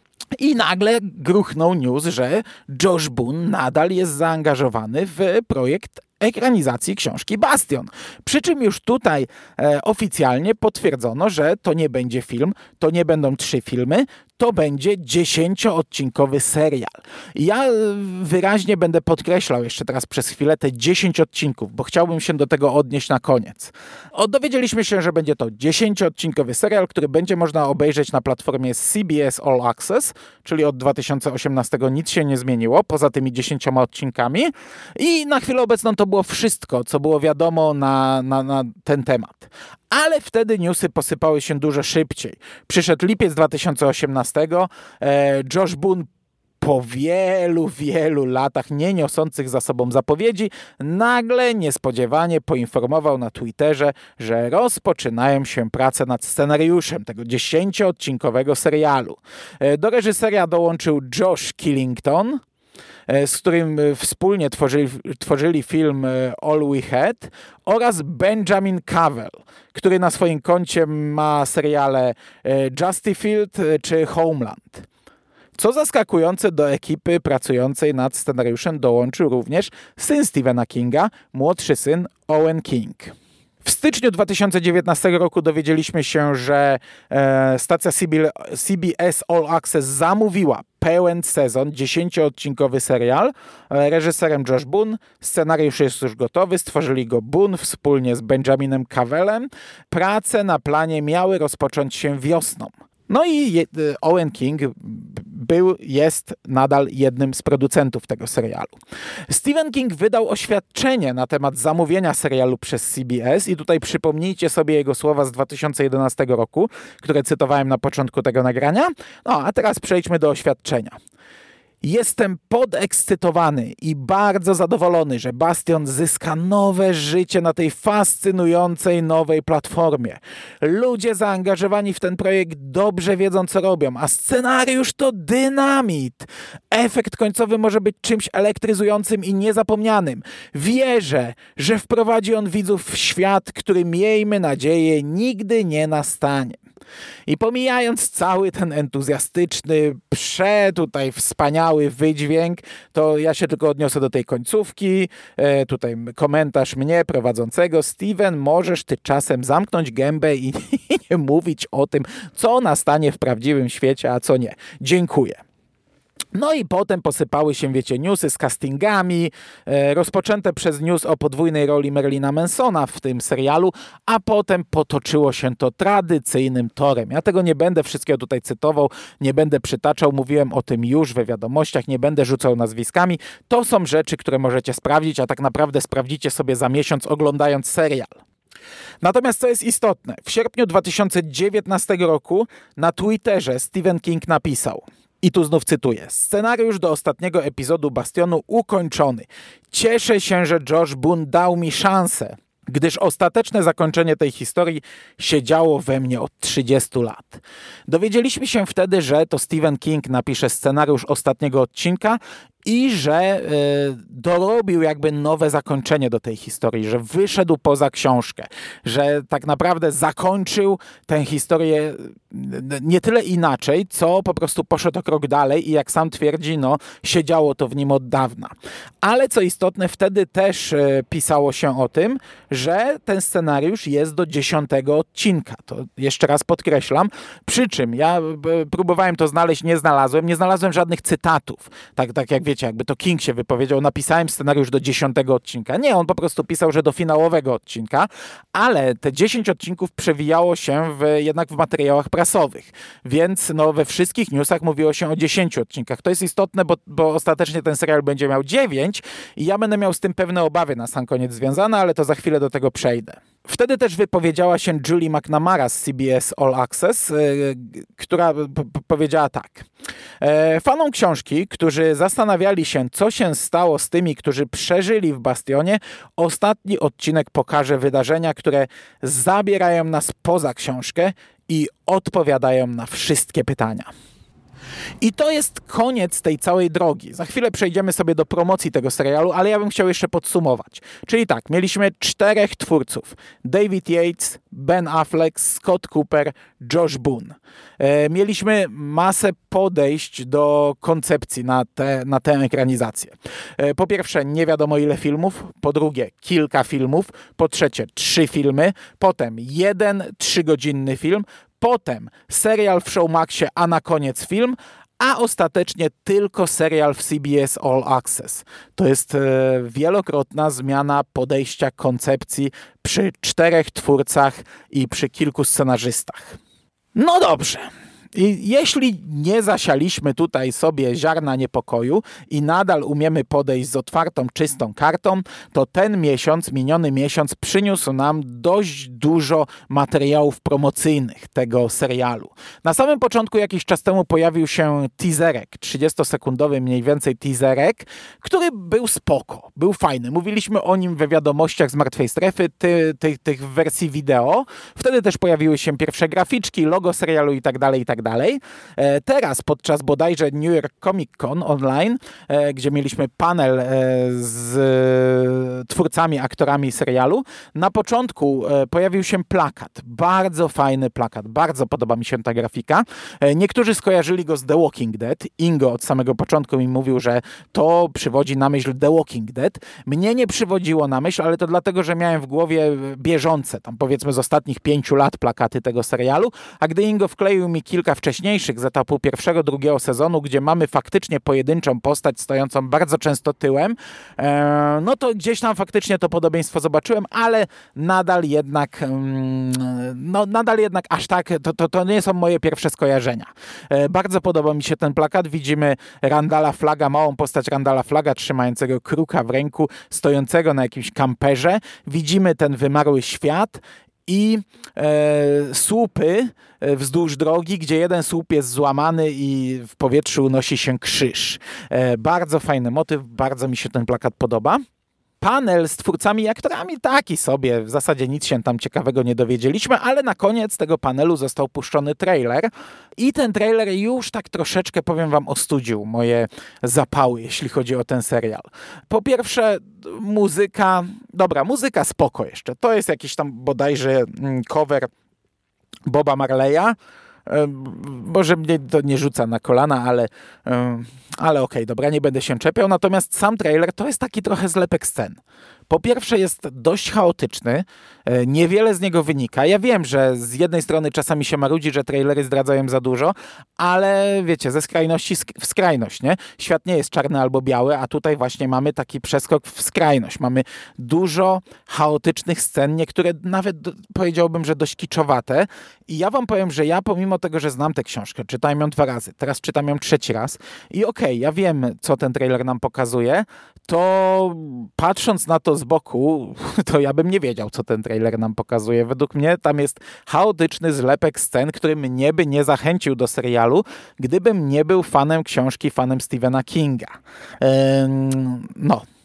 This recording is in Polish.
i nagle gruchnął news, że Josh Boone nadal jest zaangażowany w projekt ekranizacji książki Bastion. Przy czym już tutaj e, oficjalnie potwierdzono, że to nie będzie film, to nie będą trzy filmy, to będzie dziesięcioodcinkowy serial. Ja e, wyraźnie będę podkreślał jeszcze teraz przez chwilę te 10 odcinków, bo chciałbym się do tego odnieść na koniec. O, dowiedzieliśmy się, że będzie to dziesięcioodcinkowy serial, który będzie można obejrzeć na platformie CBS All Access, czyli od 2018 nic się nie zmieniło, poza tymi 10 odcinkami. I na chwilę obecną to było wszystko, co było wiadomo na, na, na ten temat. Ale wtedy newsy posypały się dużo szybciej. Przyszedł lipiec 2018, e, Josh Boone po wielu, wielu latach nie niosących za sobą zapowiedzi, nagle niespodziewanie poinformował na Twitterze, że rozpoczynają się prace nad scenariuszem tego dziesięcioodcinkowego serialu. E, do reżyseria dołączył Josh Killington, z którym e, wspólnie tworzyli, tworzyli film e, All We Had oraz Benjamin Cavell, który na swoim koncie ma seriale Justified czy Homeland. Co zaskakujące, do ekipy pracującej nad scenariuszem dołączył również syn Stephena Kinga, młodszy syn Owen King. W styczniu 2019 roku dowiedzieliśmy się, że e, stacja CBS All Access zamówiła pełen sezon, dziesięcioodcinkowy serial. E, reżyserem Josh Boone. Scenariusz jest już gotowy. Stworzyli go Boone wspólnie z Benjaminem Cavellem. Prace na planie miały rozpocząć się wiosną. No i Owen King był, jest nadal jednym z producentów tego serialu. Stephen King wydał oświadczenie na temat zamówienia serialu przez CBS i tutaj przypomnijcie sobie jego słowa z 2011 roku, które cytowałem na początku tego nagrania. No a teraz przejdźmy do oświadczenia. Jestem podekscytowany i bardzo zadowolony, że Bastion zyska nowe życie na tej fascynującej nowej platformie. Ludzie zaangażowani w ten projekt dobrze wiedzą, co robią, a scenariusz to dynamit. Efekt końcowy może być czymś elektryzującym i niezapomnianym. Wierzę, że wprowadzi on widzów w świat, który miejmy nadzieję nigdy nie nastanie. I pomijając cały ten entuzjastyczny, prze tutaj wspaniały wydźwięk, to ja się tylko odniosę do tej końcówki. E, tutaj komentarz mnie prowadzącego. Steven, możesz ty czasem zamknąć gębę i nie mówić o tym, co nastanie w prawdziwym świecie, a co nie. Dziękuję. No i potem posypały się, wiecie, newsy z castingami, e, rozpoczęte przez news o podwójnej roli Merlina Mansona w tym serialu, a potem potoczyło się to tradycyjnym torem. Ja tego nie będę wszystkiego tutaj cytował, nie będę przytaczał, mówiłem o tym już we wiadomościach, nie będę rzucał nazwiskami. To są rzeczy, które możecie sprawdzić, a tak naprawdę sprawdzicie sobie za miesiąc oglądając serial. Natomiast co jest istotne, w sierpniu 2019 roku na Twitterze Stephen King napisał i tu znów cytuję. Scenariusz do ostatniego epizodu Bastionu ukończony. Cieszę się, że Josh Boone dał mi szansę, gdyż ostateczne zakończenie tej historii siedziało we mnie od 30 lat. Dowiedzieliśmy się wtedy, że to Stephen King napisze scenariusz ostatniego odcinka i że y, dorobił jakby nowe zakończenie do tej historii, że wyszedł poza książkę, że tak naprawdę zakończył tę historię e, nie tyle inaczej, co po prostu poszedł o krok dalej i jak sam twierdzi, no siedziało to w nim od dawna. Ale co istotne, wtedy też y, pisało się o tym, że ten scenariusz jest do dziesiątego odcinka. To jeszcze raz podkreślam. Przy czym ja próbowałem to znaleźć, nie znalazłem, nie znalazłem żadnych cytatów. Tak, tak jak wiecie, wiecie, jakby to King się wypowiedział, napisałem scenariusz do dziesiątego odcinka. Nie, on po prostu pisał, że do finałowego odcinka, ale te dziesięć odcinków przewijało się w, jednak w materiałach prasowych, więc no, we wszystkich newsach mówiło się o dziesięciu odcinkach. To jest istotne, bo, bo ostatecznie ten serial będzie miał dziewięć i ja będę miał z tym pewne obawy na sam koniec związane, ale to za chwilę do tego przejdę. Wtedy też wypowiedziała się Julie McNamara z CBS All Access, y, która powiedziała tak. E, fanom książki, którzy zastanawiali się, co się stało z tymi, którzy przeżyli w Bastionie, ostatni odcinek pokaże wydarzenia, które zabierają nas poza książkę i odpowiadają na wszystkie pytania. I to jest koniec tej całej drogi. Za chwilę przejdziemy sobie do promocji tego serialu, ale ja bym chciał jeszcze podsumować. Czyli tak, mieliśmy czterech twórców. David Yates, Ben Affleck, Scott Cooper, Josh Boone. E, mieliśmy masę podejść do koncepcji na, te, na tę ekranizację. E, po pierwsze, nie wiadomo ile filmów. Po drugie, kilka filmów. Po trzecie, trzy filmy. Potem jeden trzygodzinny film potem serial w Showmaxie, a na koniec film, a ostatecznie tylko serial w CBS All Access. To jest e, wielokrotna zmiana podejścia koncepcji przy czterech twórcach i przy kilku scenarzystach. No dobrze. I jeśli nie zasialiśmy tutaj sobie ziarna niepokoju i nadal umiemy podejść z otwartą, czystą kartą, to ten miesiąc, miniony miesiąc, przyniósł nam dość dużo materiałów promocyjnych tego serialu. Na samym początku, jakiś czas temu, pojawił się teaserek, 30-sekundowy mniej więcej teaserek, który był spoko, był fajny. Mówiliśmy o nim we wiadomościach z Martwej Strefy, ty, ty, tych wersji wideo. Wtedy też pojawiły się pierwsze graficzki, logo serialu i tak dalej, i tak tak dalej. E, teraz podczas bodajże New York Comic Con online, e, gdzie mieliśmy panel e, z twórcami, aktorami serialu, na początku pojawił się plakat. Bardzo fajny plakat. Bardzo podoba mi się ta grafika. Niektórzy skojarzyli go z The Walking Dead. Ingo od samego początku mi mówił, że to przywodzi na myśl The Walking Dead. Mnie nie przywodziło na myśl, ale to dlatego, że miałem w głowie bieżące, tam powiedzmy z ostatnich pięciu lat plakaty tego serialu, a gdy Ingo wkleił mi kilka wcześniejszych z etapu pierwszego, drugiego sezonu, gdzie mamy faktycznie pojedynczą postać stojącą bardzo często tyłem, e, no to gdzieś tam faktycznie to podobieństwo zobaczyłem, ale nadal jednak mm, no nadal jednak aż tak, to, to, to nie są moje pierwsze skojarzenia. E, bardzo podoba mi się ten plakat, widzimy Randala Flaga, małą postać Randala Flaga trzymającego kruka w ręku, stojącego na jakimś kamperze, widzimy ten wymarły świat i e, słupy e, wzdłuż drogi, gdzie jeden słup jest złamany i w powietrzu unosi się krzyż. E, bardzo fajny motyw, bardzo mi się ten plakat podoba panel z twórcami i aktorami taki sobie, w zasadzie nic się tam ciekawego nie dowiedzieliśmy, ale na koniec tego panelu został puszczony trailer i ten trailer już tak troszeczkę, powiem wam, ostudził moje zapały, jeśli chodzi o ten serial. Po pierwsze, muzyka, dobra, muzyka spoko jeszcze, to jest jakiś tam bodajże mm, cover Boba Marleya, może mnie to nie rzuca na kolana, ale, ale okej, okay, dobra, nie będę się czepiał. Natomiast sam trailer to jest taki trochę zlepek scen. Po pierwsze jest dość chaotyczny, e, niewiele z niego wynika. Ja wiem, że z jednej strony czasami się marudzi, że trailery zdradzają za dużo, ale wiecie, ze skrajności w skrajność, nie? Świat nie jest czarny albo biały, a tutaj właśnie mamy taki przeskok w skrajność. Mamy dużo chaotycznych scen, niektóre nawet powiedziałbym, że dość kiczowate. I ja wam powiem, że ja pomimo tego, że znam tę książkę, czytałem ją dwa razy, teraz czytam ją trzeci raz i okej, okay, ja wiem, co ten trailer nam pokazuje, to patrząc na to z boku, to ja bym nie wiedział, co ten trailer nam pokazuje. Według mnie tam jest chaotyczny zlepek scen, który mnie by nie zachęcił do serialu, gdybym nie był fanem książki, fanem Stephena Kinga. no.